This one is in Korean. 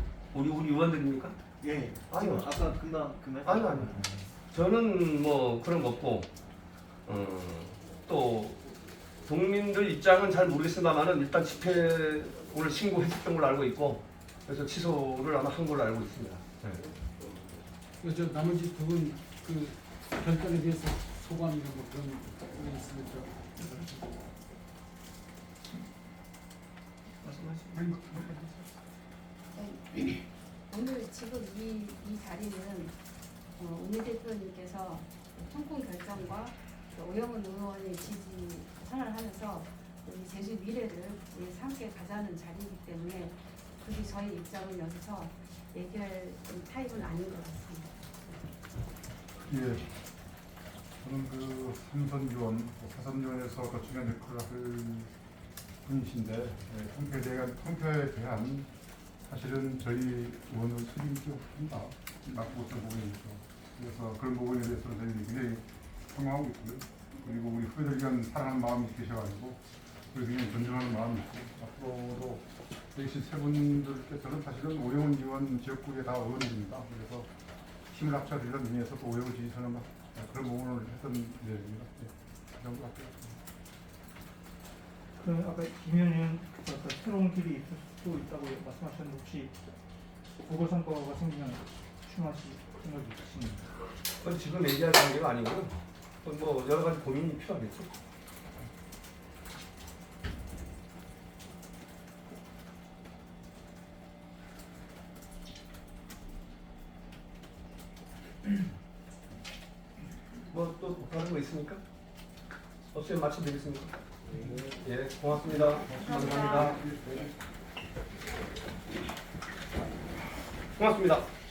우리 우리 의원들입니까? 예. 아니요. 지금 아까 금방 그 말씀. 아니요, 아니요. 저는 뭐 그런 거 없고 어, 또 국민들 입장은 잘 모르겠습니다만은 일단 집회 오늘 신고했던 걸로 알고 있고 그래서 취소를 아마 한 걸로 알고 있습니다. 네. 그저 나머지 두 분 그 결단에 대해서 소감이나 뭐 그런 게 있으면 좀 네. 오늘 지금 이, 이 자리는 어, 오 대표님께서 총권 결정과 또 오영훈 의원의 지지 선언하면서 우리 제주 미래를 우리 함께 가자는 자리이기 때문에 굳이 저희 입장을 여기서 얘기할 타입은 아닌 것 같습니다. 예. 저는 그 삼선위원, 사선위원에서 그 중요한 역할을 할 분이신데 예, 통표에 대한 통표에 대한 사실은 저희 의원은 책임이 없습니다. 어떤 부분이죠. 그래서 그런 부분에 대해서는 저희들이 굉장히 상황하고 있고요. 그리고 우리 후배들 위한 사랑하는 마음이 계셔가지고 굉장히 존중하는 마음이 있고 앞으로도 여기 세 분들께서는 사실은 오영훈 의원 지역구에 다 의원입니다. 그래서 힘을 합쳐드리는 의미에서 또 오영훈 지지선언 그런 부분을 했던 내용입니다. 네. 그 정도 같아요. 그 아까 김 의원님 아까 새로운 길이 있을 수도 있다고 말씀하셨는데 혹시 보궐선거가 생기면 출마하실 생각이 있으십니까? 지금 얘기할 단계가 아니고요. 뭐 여러 가지 고민이 필요하겠죠. 다른 거 있습니까? 없으면 마쳐드리겠습니까? 예, 고맙습니다. 감사합니다. 고맙습니다.